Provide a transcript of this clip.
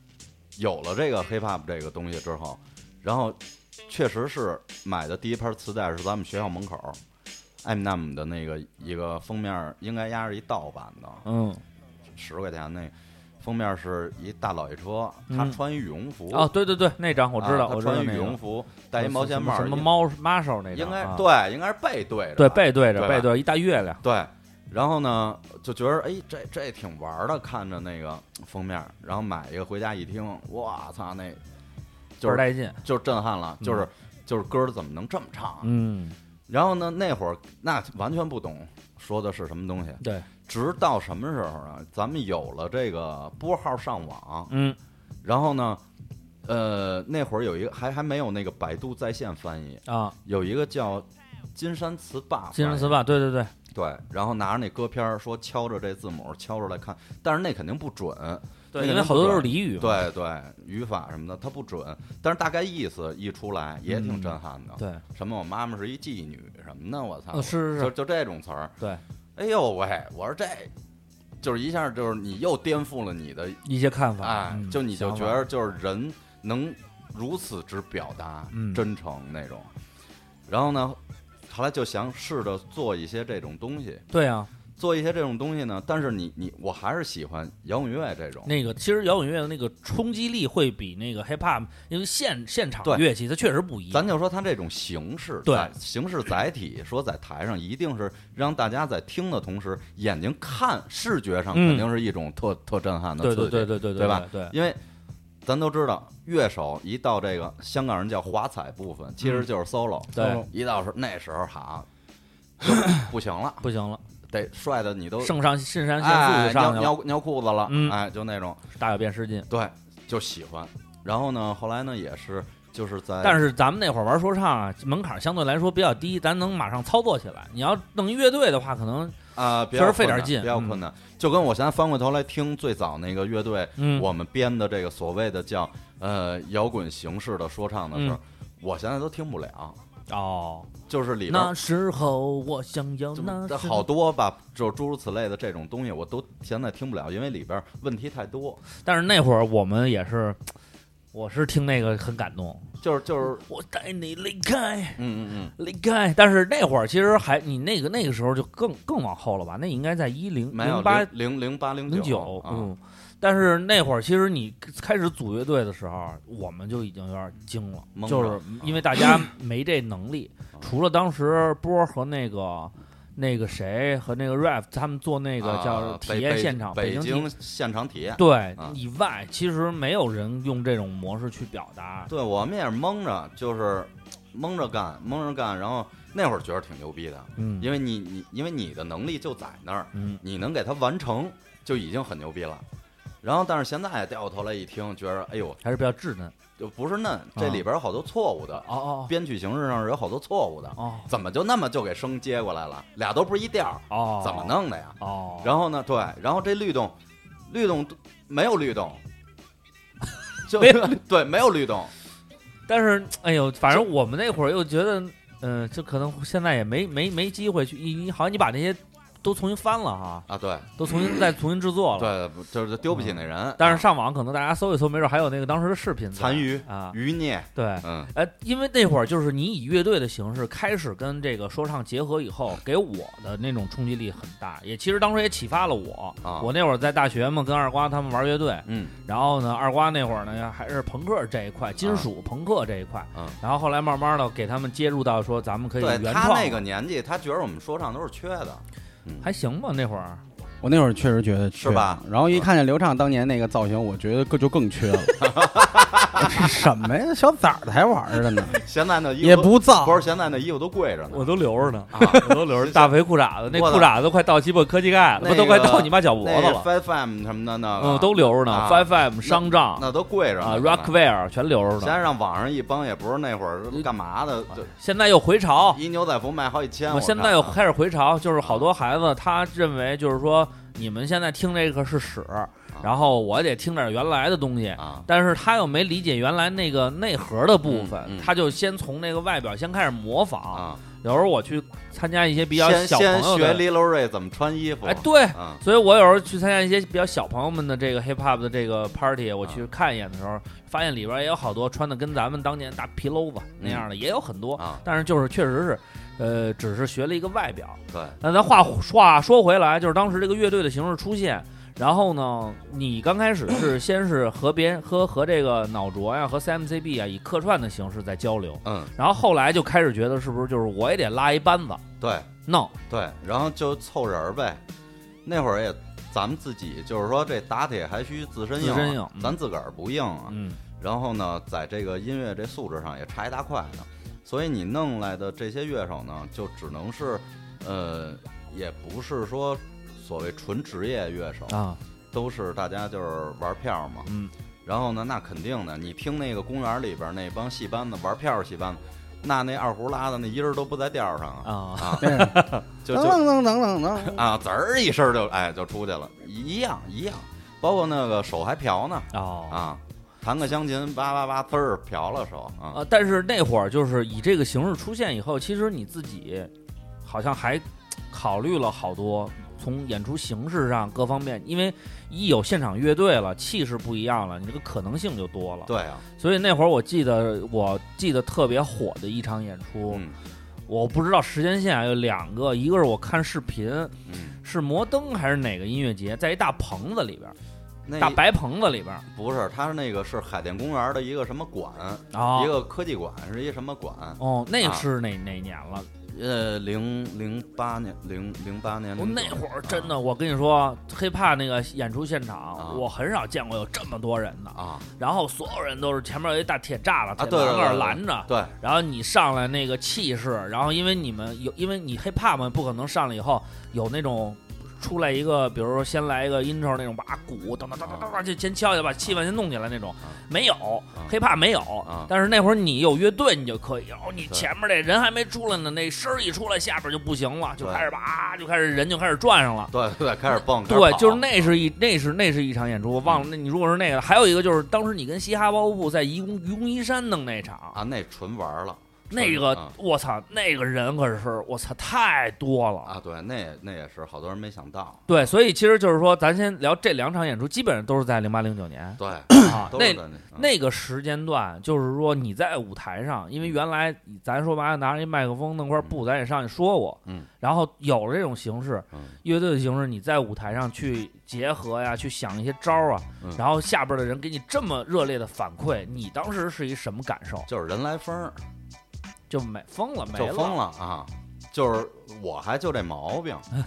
有了这个 hip hop 这个东西之后，然后确实是买的第一盘磁带是咱们学校门口。m n m 的那个一个封面应该压着一盗版的，嗯，十块钱那封面是一大老爷车，嗯他穿羽绒服哦，对对对，那张我知道，啊我他知道穿那羽个绒服，戴一毛线帽，什么应猫猫手那张，应该啊对，应该是背对着吧，对背对着对吧背对着一大月亮，对。然后呢，就觉得哎，这这挺玩儿的，看着那个封面，然后买一个回家一听，我操，那就是倍儿啊带劲，就震撼了，嗯就是就是歌儿怎么能这么唱啊？嗯，然后呢，那会儿那完全不懂说的是什么东西，对，直到什么时候啊？咱们有了这个拨号上网，嗯然后呢，呃，那会儿有一个还还没有那个百度在线翻译，啊，有一个叫金山词霸翻译，金人词霸，对对对，对，然后拿着那歌片儿说敲着这字母敲出来看，但是那肯定不准，那肯因为定好不多准都是俚语嘛，对对语法什么的它不准，但是大概意思一出来也挺震撼的，嗯对，什么我妈妈是一妓女什么的，我操，呃是是，就是就这种词儿，对，哎呦喂，我说这。就是一下，就是你又颠覆了你的一些看法哎，，嗯就你就想觉法得就是人能如此之表达、嗯真诚那种，然后呢，后来就想试着做一些这种东西，对啊，做一些这种东西呢，但是你你我还是喜欢摇滚乐这种，那个其实摇滚乐的那个冲击力会比那个 hip hop，因为现现场对乐器它确实不一样咱，就说它这种形式，对在形式载体，说在台上一定是让大家在听的同时，眼睛看视觉上嗯肯定是一种特、特震撼的对刺对激，对对对对吧？对，因为咱都知道，乐手一到这个香港人叫华彩部分，其实就是 solo、嗯哦对，一到是那时候好，就不行了，不行了，得帅的你都肾上肾上腺素哎尿就上去了，尿尿裤子了，嗯哎，就那种大小便失禁。对，就喜欢。然后呢，后来呢也是就是在，但是咱们那会儿玩说唱啊，门槛相对来说比较低，咱能马上操作起来。你要弄一乐队的话，可能啊，比确较实费困点难劲嗯比较困难。就跟我现在翻过头来听最早那个乐队，嗯，我们编的这个所谓的叫呃摇滚形式的说唱的时候，嗯我现在都听不了，哦，就是里边那时候我想要就那时这候好，多吧，就是诸如此类的这种东西，我都现在听不了，因为里边问题太多。但是那会儿我们也是，我是听那个很感动，就是就是，我带你离开嗯嗯离开。但是那会儿其实还你那个那个时候就更更往后了吧？那应该在一嗯，零没有零八零零八零零九九，啊，嗯，但是那会儿，其实你开始组乐队的时候，我们就已经有点惊了，懵了啊就是因为大家没这能力。除了当时波儿和那个那个谁和那个 rap 他们做那个啊叫北体验北现场，北京体京现场体验。对啊以外，其实没有人用这种模式去表达。对，我们也是蒙着，就是蒙着干，蒙着干。然后那会儿觉得挺牛逼的，嗯因为你你因为你的能力就在那儿，嗯，你能给它完成就已经很牛逼了。然后，但是现在掉过头来一听，觉得哎呦，还是比较稚嫩。就不是嫩，啊这里边有好多错误的，哦编曲形式上有好多错误的哦，哦怎么就那么就给生接过来了？俩都不是一调儿，哦，怎么？弄的呀？哦，然后呢，对，然后这律动，律动没有律 动，就没有 对，没有律动，但是，哎呦，反正我们那会儿又觉得，嗯、就可能现在也没没没机会去，你你好像你把那些都重新翻了哈，啊，对都重新再重新制作了。。对，就是丢不起那人。啊但嗯是上网可能大家搜一搜，没准还有那个当时的视频在。残余啊，余孽，对。嗯，呃，因为那会儿就是你以乐队的形式开始跟这个说唱结合以后，给我的那种冲击力很大，也其实当时也启发了我。啊我那会儿在大学嘛，跟二瓜他们玩乐队，嗯然后呢，二瓜那会儿呢还是朋克这一块，金啊属朋克这一块，嗯然后后来慢慢的给他们接入到说咱们可以对原他创，那个年纪，他觉得我们说唱都是缺的， 还行吧那会儿，我那会儿确实觉得缺是吧然后一看见刘畅当年那个造型，我觉得更就更缺 了。这什么呀？小崽儿才玩儿 的呢，现在那衣服也都不啊造不。是现在那衣服都跪着呢，都留着呢，啊，我都留着大肥裤衩子，那我操裤衩子都快到鸡巴科技盖了，那个都快到你妈脚脖那子个了， Five M 什么的那个，嗯，都留着呢啊，Five M 商帐那都跪着啊呢，Rockwear 全留着现呢，在让网上一帮也不是那会儿呃干嘛的，就现在又回潮，一牛仔服卖好几千，我我现看在又啊开始回潮，就是好多孩子他认为就是说你们现在听这个是屎，然后我得听点原来的东西。啊，但是他又没理解原来那个内核的部分，嗯嗯他就先从那个外表先开始模仿。啊，有时候我去参加一些比较先小朋先友学的， Lil Ray 怎么穿衣服，哎，对，啊，所以我有时候去参加一些比较小朋友们的这个 hip hop 的这个 party，我啊去看一眼的时候，发现里边也有好多穿的跟咱们当年大皮褛子那样的，也有很多。啊但是就是确实是，呃，只是学了一个外表。对，那咱话话说回来，就是当时这个乐队的形式出现，然后呢，你刚开始是先是和别人和和这个脑浊呀、和 CMCB 啊以客串的形式在交流，嗯，然后后来就开始觉得是不是就是我也得拉一班子对弄对，然后就凑人儿呗，那会儿也。咱们自己就是说，这打铁还需自身硬啊，自身硬嗯咱自个儿不硬啊。嗯然后呢，在这个音乐这素质上也差一大块呢。所以你弄来的这些乐手呢，就只能是，呃，也不是说所谓纯职业乐手，啊，都是大家就是玩票嘛。嗯。然后呢，那肯定的，你听那个公园里边那帮戏班子玩票戏班子，那那二胡拉的那音儿都不在调儿上啊，啊 就就噔噔噔 噔噔啊滋儿一声就哎就出去了，一样一样，包括那个手还瓢呢哦啊，弹个香琴叭叭叭滋儿瓢了手啊。啊！但是那会儿就是以这个形式出现以后，其实你自己好像还考虑了好多，从演出形式上各方面，因为一有现场乐队了，气势不一样了，你这个可能性就多了。对啊，所以那会儿我记得，我记得特别火的一场演出，嗯我不知道时间线啊有两个，一个是我看视频，嗯，是摩登还是哪个音乐节，在一大棚子里边儿，那大白棚子里边儿，不是，他那个是海淀公园的一个什么馆，啊一个科技馆，是一什么馆？哦，那啊个是哪、哪年了？呃，零零八年，零零八年，我09哦那会儿真啊的，我跟你说，hiphop 那个演出现场，啊我很少见过有这么多人的。啊然后所有人都是前面有一大铁栅栏，啊，铁对对栏对杆对拦着。对，然后你上来那个气势，然后因为你们有，因为你 hiphop 嘛，不可能上来以后有那种出来一个，比如说先来一个 intro 那种，把鼓噔噔噔噔噔啊噔就先敲一下，把气氛先弄起来那种，没有 hiphop 没有啊。但是那会儿你有乐队，你就可以，哦，你前面这人还没出来呢，那声儿一出来，下边就不行了，就对开始吧，就开始人就开始转上了。对对对，开始蹦，开始对，跑啊嗯就是那是一那是那是一场演出，我忘了。那你如果是那个，还有一个就是当时你跟嘻哈包袱在愚公愚公移山弄那场啊，那纯玩了，那个啊我操，那个人可是我操太多了。啊，对，那也那也是好多人没想到，对，所以其实就是说，咱先聊这两场演出，基本上都是在零八零九年 对，啊，都那是嗯在那那个时间段，就是说你在舞台上，嗯因为原来咱说白了拿着一麦克风弄块布，咱也上去说过，嗯，然后有了这种形式，嗯乐队的形式，你在舞台上去结合呀，去想一些招儿啊，嗯然后下边的人给你这么热烈的反馈，你当时是一什么感受？就是人来疯儿，就没疯了，没就疯了啊！就是我还就这毛病，